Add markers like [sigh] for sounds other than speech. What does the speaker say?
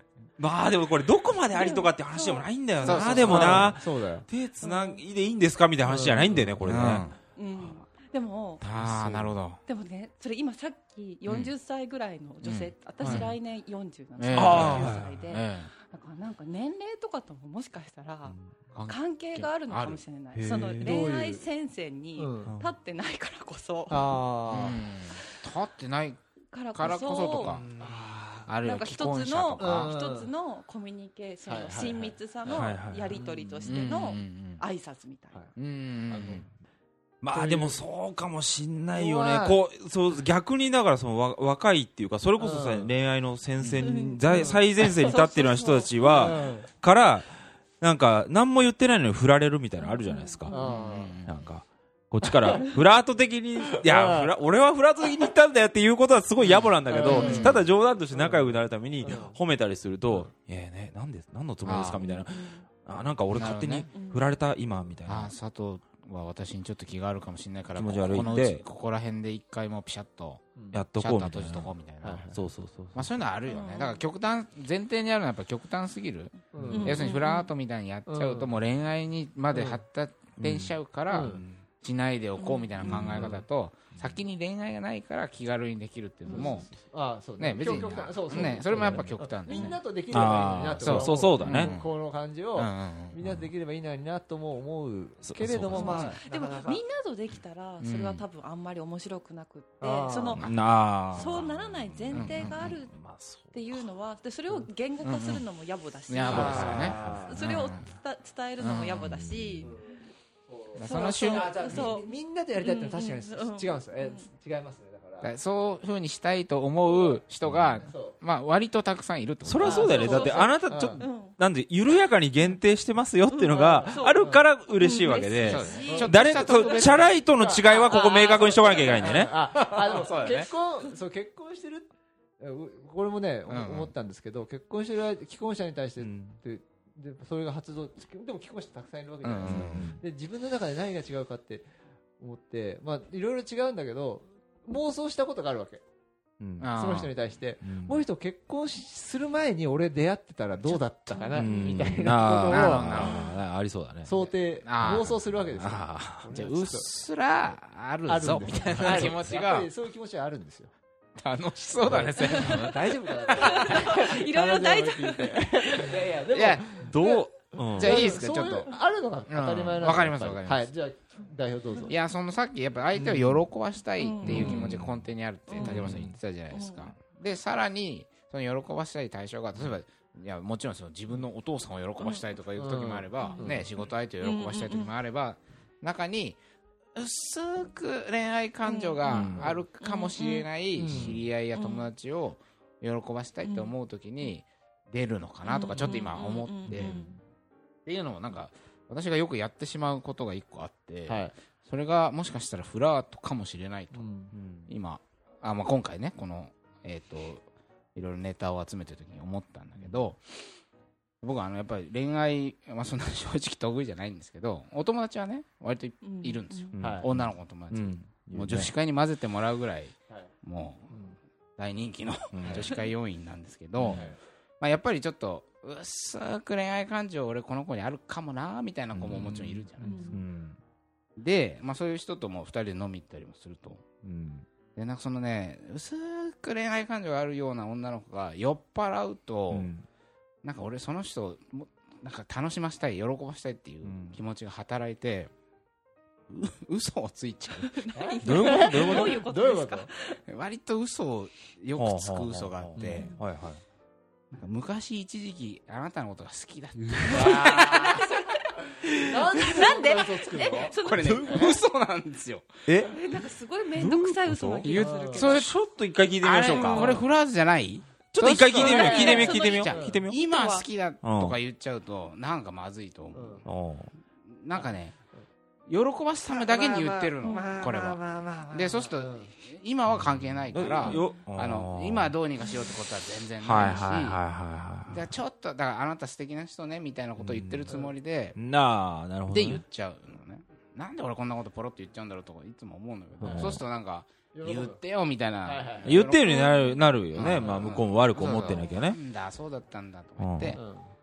まあでもこれどこまでありとかって話でもないんだよそうそうそな、うでもな、そうだよ手つないでいいんですかみたいな話じゃないんだよね、これね。あうんでもあー、なるほど。でもねそれ今さっき40歳ぐらいの女性、うん私来年40なんですけど、ええ49歳で、えだからなんか年齢とかとももしかしたら、え。関係があるのかもしれなあるいそのへー恋愛戦線にうん立ってないからこそあうん立ってないからからこそとこか、あるいなんはか既一つ婚者とうかんそ一つのコミュニケーションのはいはいはい親密さのはいはいはいやり取りとしうんうてんの挨拶みたいなはいうんうんうんまあでもそうかもしんないようねわ。こう、そう、逆にだからそのわ若いっていうか、それこそさうん恋愛の戦線うに、ん在最前線に立ってるような人たちは、から、なんか何も言ってないのに振られるみたいなのあるじゃないですか。なんか、こっちから、フラート的に、いや、フラ俺はフラート的に言ったんだよっていうことはすごい野暮なんだけどうん、ただ冗談として仲良くなるためにうん褒めたりすると、いやね、なんで、何のつもりですかみたいな。あ、なんか俺勝手なにるほどね振られた今、みたいあー。な佐藤は私にちょっと気があるかもしれないから気持ち悪いここのってうちここら辺で一回もうピシャッとうんやっシとャッこうターみ閉たいじとなこうみたいな、はいはいそうそうそうまあ、そういうのあるよねうだんから極端前提にあるのはやっぱ極端すぎる、うんうん要するにフラートみたいにやっちゃうとうんもう恋愛にまで発達しちゃうから、ううんんしないでおこうみたいな考え方と、先に恋愛がないから気軽にできるっていうのも、ああそうね別に極端そうそうねそれもやっぱ極端だねみんなとできればいいのになとああそうそうそうだねんこの感じうんをうんうんみんなとできればいいのになとも思うそけれどもそうそうまそうあでもなみかんなかなとできたらそれは多分あんまり面白くなくって、あーそのなあそうならない前提があるまあそっていうのはでそれを言語化するのも野暮だし、うんうん野暮ですよねああそれを伝伝えるのも野暮だし、うんその瞬間あじゃあそうみみんなでやりたいってのは確かにうんう違うんんうんですよえ違いますねだだかかららそういうふうにしたいと思う人が、そうまあ、割とたくさんいるってことそれはそうだよねあーそだっうそうてそうあなたちょっうとんうんなんで緩やかに限定してますよっていうのがうんあるから嬉しいわけでそううだだねねうんちょっとした誰と特別チャラいとの違いはここ明確にしとかなきゃいけないんだよねああでもそうだよね結婚そう結婚してるうこれもねおうんうん思ったんですけど結婚してる既婚者に対してうんででそれが発動でも既婚者たくさんいるわけじゃないですうかんで自分の中で何が違うかって思ってまあいろいろ違うんだけど妄想したことがあるわけうんあーその人に対してうんこの人結婚しする前に俺出会ってたらどうだったかなうんみたいあーななるほどあーありそうだねことを想定あー妄想するわけですよあじゃあこれうはっちょっとすらあるあるぞんでみすたいな気持ちやっぱがりそういう気持ちはあるんですよ楽しそうだねそれ大丈夫かないろいろ大事丈夫いやいやでいもやどううんじゃあいいですかそういうちょっとあるのが当たり前なんでうんわかりますやっぱわかりますはいじゃあ代表どうぞいやそのさっきやっぱ相手を喜ばしたいっていう気持ちが根底にあるって竹山さん言ってたじゃないですか、でさらにその喜ばしたい対象が例えばいやもちろんその自分のお父さんを喜ばしたいとかいう時もあれば、うんね、仕事相手を喜ばしたい時もあれば、中に薄く恋愛感情があるかもしれないうん知り合いや友達を喜ばしたいって思う時に出るのかなとかちょっと今思って、うんうんうんっ、ていうのもなんか私がよくやってしまうことが一個あって、はいそれがもしかしたらフラートかもしれないと、うん今あ、まあ、今回ねこのえっ、といろいろネタを集めてる時に思ったんだけど僕はあのやっぱり恋愛、まあ、そんな正直得意じゃないんですけどお友達はね割といいるんですよ、うんはい女の子の友う達、んもう女子会に混ぜてもらうぐらい、はいもううん大人気のうん女子会要員なんですけど、はいまあ、やっぱりちょっと薄く恋愛感情俺この子にあるかもなみたいな子ももちろんいるじゃない、うんうんで、まあ、そういう人とも2人で飲み行ったりもするとうんでなんかそのね薄く恋愛感情があるような女の子が酔っ払うと、うんなんか俺その人をもなんか楽しませたい喜ばしたいっていううん気持ちが働いて、う [laughs] 嘘をついちゃどういうことどういうどこういうこどういとうことですかう [laughs] 割と嘘をよくつく嘘があってとはいはいなんか昔一時期あなたのことが好きだったなんで嘘つくのえそのこれね嘘なんです [laughs] よええなんかすごい面倒くさい嘘な気がするけどそれちょっと一回聞いてみましょうあかれこれフラーズじゃないちょっと一回聞いてみようそう聞いてみようそう聞いてみそうよう聞いてみよ今好きだとか言っちゃうとなんかまずいと思ううんうおうなんかね、喜ばすためだけに言ってるの、これは。はで、そうすると、今は関係ないから、よあの、今どうにかしようってことは全然はいなはいいし、はいはいだからちょっと、だからあなた素敵な人ね、みたいなことを言ってるつもりで、なあなるほどでね言っちゃうのね。なんで俺こんなことポロって言っちゃうんだろうとかいつも思うんだけど、うんそうするとなんか、喜言っぶてよみたいはいはいは。ない言ってるようになるなるよねうんまあ向こうも悪く思ってなきゃなねんだ、そうだったんだとか言ってう、ん